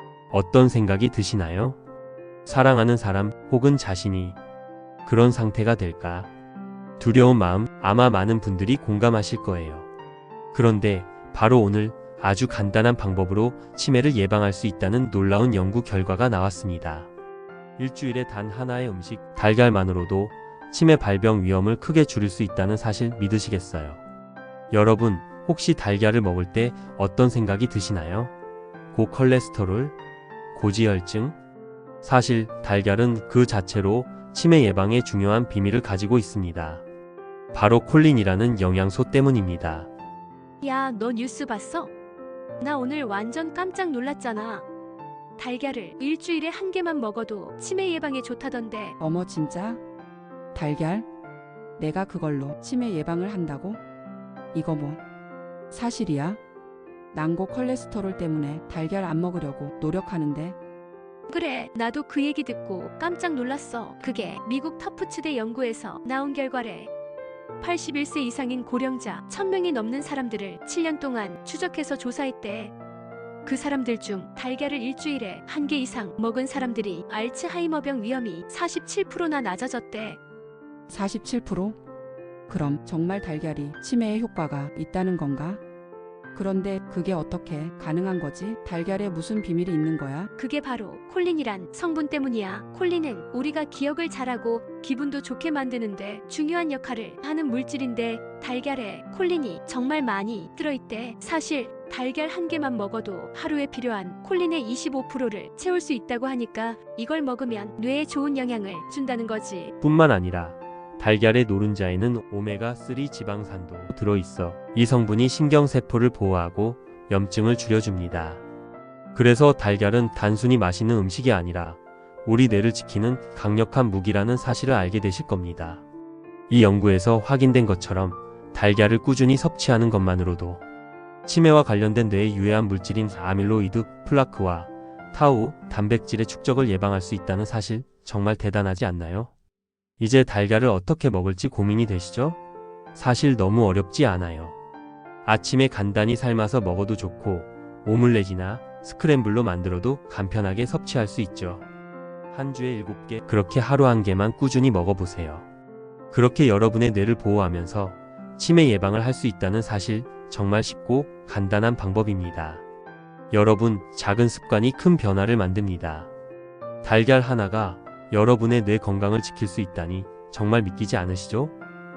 어떤 생각이 드시나요? 사랑하는 사람 혹은 자신이 그런 상태가 될까? 두려운 마음 아마 많은 분들이 공감하실 거예요. 그런데 바로 오늘 아주 간단한 방법으로 치매를 예방할 수 있다는 놀라운 연구 결과가 나왔습니다. 일주일에 단 하나의 음식, 달걀만으로도 치매 발병 위험을 크게 줄일 수 있다는 사실 믿으시겠어요? 여러분, 혹시 달걀을 먹을 때 어떤 생각이 드시나요? 고콜레스테롤, 고지혈증? 사실 달걀은 그 자체로 치매 예방에 중요한 비밀을 가지고 있습니다. 바로 콜린이라는 영양소 때문입니다. 야, 너 뉴스 봤어? 나 오늘 완전 깜짝 놀랐잖아. 달걀을 일주일에 한 개만 먹어도 치매 예방에 좋다던데. 어머 진짜? 달걀? 내가 그걸로 치매 예방을 한다고? 이거 뭐? 사실이야? 난고 콜레스테롤 때문에 달걀 안 먹으려고 노력하는데 그래, 나도 그 얘기 듣고 깜짝 놀랐어. 그게 미국 터프츠대 연구에서 나온 결과래. 81세 이상인 고령자 1000명이 넘는 사람들을 7년 동안 추적해서 조사했대. 그 사람들 중 달걀을 일주일에 한 개 이상 먹은 사람들이 알츠하이머병 위험이 47%나 낮아졌대. 47%? 그럼 정말 달걀이 치매에 효과가 있다는 건가? 그런데 그게 어떻게 가능한 거지? 달걀에 무슨 비밀이 있는 거야? 그게 바로 콜린이란 성분 때문이야. 콜린은 우리가 기억을 잘하고 기분도 좋게 만드는데 중요한 역할을 하는 물질인데 달걀에 콜린이 정말 많이 들어있대. 사실 달걀 한 개만 먹어도 하루에 필요한 콜린의 25%를 채울 수 있다고 하니까 이걸 먹으면 뇌에 좋은 영향을 준다는 거지. 뿐만 아니라 달걀의 노른자에는 오메가3 지방산도 들어있어 이 성분이 신경세포를 보호하고 염증을 줄여줍니다. 그래서 달걀은 단순히 맛있는 음식이 아니라 우리 뇌를 지키는 강력한 무기라는 사실을 알게 되실 겁니다. 이 연구에서 확인된 것처럼 달걀을 꾸준히 섭취하는 것만으로도 치매와 관련된 뇌에 유해한 물질인 아밀로이드 플라크와 타우 단백질의 축적을 예방할 수 있다는 사실 정말 대단하지 않나요? 이제 달걀을 어떻게 먹을지 고민이 되시죠? 사실 너무 어렵지 않아요. 아침에 간단히 삶아서 먹어도 좋고 오믈렛이나 스크램블로 만들어도 간편하게 섭취할 수 있죠. 한 주에 7개, 그렇게 하루 한 개만 꾸준히 먹어보세요. 그렇게 여러분의 뇌를 보호하면서 치매 예방을 할 수 있다는 사실 정말 쉽고 간단한 방법입니다. 여러분, 작은 습관이 큰 변화를 만듭니다. 달걀 하나가 여러분의 뇌 건강을 지킬 수 있다니 정말 믿기지 않으시죠?